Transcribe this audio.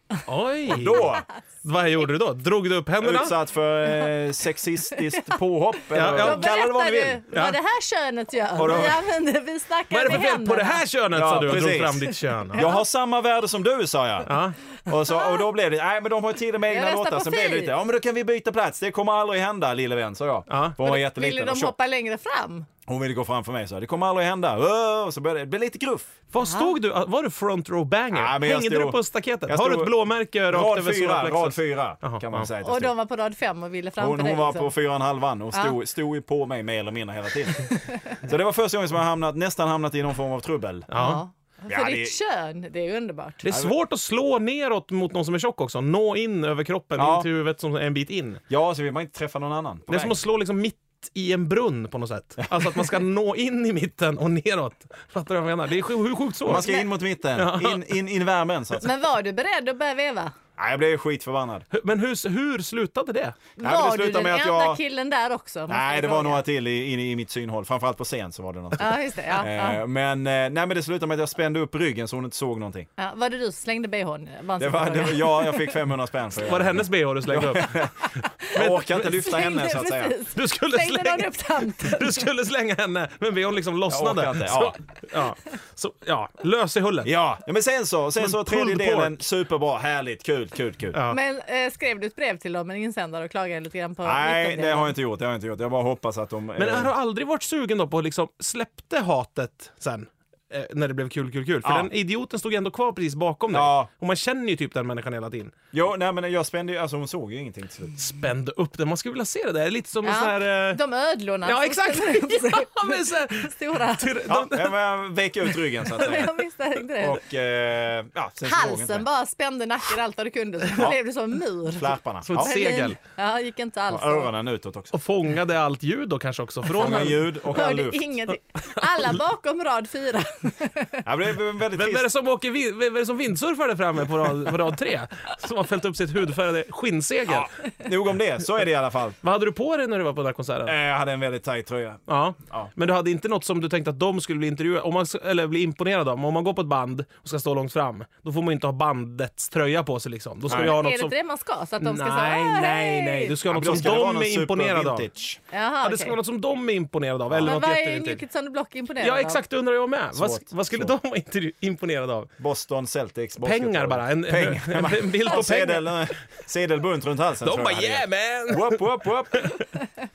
Oj! Då Vad gjorde du då? Drog du upp händerna? utsatt för eh, sexistiskt påhopp. Eller, ja. Då Då kalla det vad ni vill. berättar du vad det här könet gör. Och då- Vi, använder, vi snackar Vad är det för med fel på det här könet? Ja, sa du och drog precis. fram ditt kön. Jag har samma värde som du, sa jag. Ja. Och, så, och då blev det, nej men de har ju till och med Jag egna röstar låtar. på Sen blev det Fi. lite, ja men då kan vi byta plats. Det kommer aldrig hända, lille vän, sa jag. Ja. För hon var händerna. Ville jätteliten och de tjock. hoppa längre fram? Hon ville gå framför mig, så det kommer aldrig hända. Öh, Och så började det, det blev lite gruff. Vad stod du? Ah, Var du front row banger? Ja, men jag Hängde stod- du på staketet? jag Har du stod- ett blåmärke rakt Rad över fyra, rad solarplexus? fyra Jaha, kan man ja. säga att jag Och stod. de var på rad fem och ville framför Hon, dig. hon var liksom. på fyra och en halv vann och stod, stod ju på mig mer eller mindre hela tiden. så det var första gången som jag hamnat, nästan hamnat i någon form av trubbel. Ja. För Ja, det- ditt kön, det är underbart. Det är svårt att slå neråt mot någon som är tjock också. Nå in över kroppen, Ja. in till huvudet, som är en bit in. Ja, så vill man inte träffa någon annan. på Det är som vägen. att slå liksom mitt i en brunn på något sätt. Alltså att man ska nå in i mitten och neråt. Fattar du vad jag menar? Det är sj- hur sjukt svårt. Man ska in mot mitten, in, in, in i värmen så att säga. Men var du beredd att börja veva? Nej, jag blev skitförbannad. Hur- Men hur, hur slutade det? men det Var du slutade den med att enda jag- killen där också? måste Nej, jag det var fråga. några till i, in, i mitt synhåll. Framförallt på scen så var det något. Ja, just det. Ja, ja, Eh, Men, eh, nej, men det slutade med att jag spände upp ryggen så hon inte såg någonting. ja. Var det du som slängde bhn? en Det sån var, fråga. det var, ja, jag fick 500 spänn för det. Var det hennes bh du slängde upp? Jag orkar inte lyfta henne så att säga. Precis. Du skulle Slängde någon slänga, upp tanten? du skulle slänga henne, men bhn liksom lossnade. orkar inte, Så, ja. Så, ja, lös i hullet. Ja, ja, men sen så, sen så tredje pulled delen, superbra, härligt, kul, kul, kul. Ja. Men eh, skrev du ett brev till dem, en insändare och klagade lite grann på Nej, det mittendelen? har jag inte gjort, det har jag inte gjort. Jag bara hoppas att de... Men eh, har du aldrig varit sugen då på att liksom släppte hatet sen? eh, När det blev kul, kul, kul. För Ja. den idioten stod ju ändå kvar precis bakom dig. Ja. Och man känner ju typ den människan hela tiden. Jo, nej men jag spände ju, alltså hon såg ju ingenting till slut. Spände upp den. Man skulle vilja se det där. Lite som en Ja, sån här... eh, De ödlorna. Ja, som exakt! ställer upp sig. ja, men så här, Stora. tyr, Ja, de, men jag vek ut ryggen så att säga. Jag visste inte det. Och, eh, ja, sen så såg hon inte Halsen mig. bara spände nacken allt vad du kunde. Så blev det som en mur. Flärparna. Som ett Ja. se- Segel. Ja, gick inte alls. Och öronen utåt också. och fångade allt ljud då kanske också. Från Många ljud och all Hörde luft. ingenting. Alla bakom rad fyra. Ja, men det är en väldigt Vem är det trist. som, åker vin- vem är det som vindsurfar där framme på rad, på rad tre? Som har fällt upp sitt hudfärgade skinnsegel. Nog om det, så är det i alla fall. Vad hade du på dig när du var på den här konserten? Eh, Jag hade en väldigt tajt tröja. Ja. Ja. men du hade inte något som du tänkte att de skulle bli intervjuade om man, eller bli imponerade av. Men Om man går på ett band och ska stå långt fram, då får man inte ha bandets tröja på sig liksom. Då ska Nej. du ha Är det något som... inte det man ska? Så att de ska säga nej, "Ah, nej, hej!" nej. Du ska ha Ja, något men då som ska det vara de någon är imponerade av. supervintage. Jaha, Ja, det ska okej. vara något som de är imponerade av. Eller Men något vad är jättevintage. Newkitsson och Block imponerade Ja, av? exakt. Det undrar jag med. Vad, Svårt, vad skulle de vara inte imponerade av? Boston Celtics. Pengar basketboll. bara. En, Pengar. en, en bild på pengar. Sedel, eh, sedelbunt runt halsen De tror jag bara hade gett. yeah man! Whoop, whoop, whoop.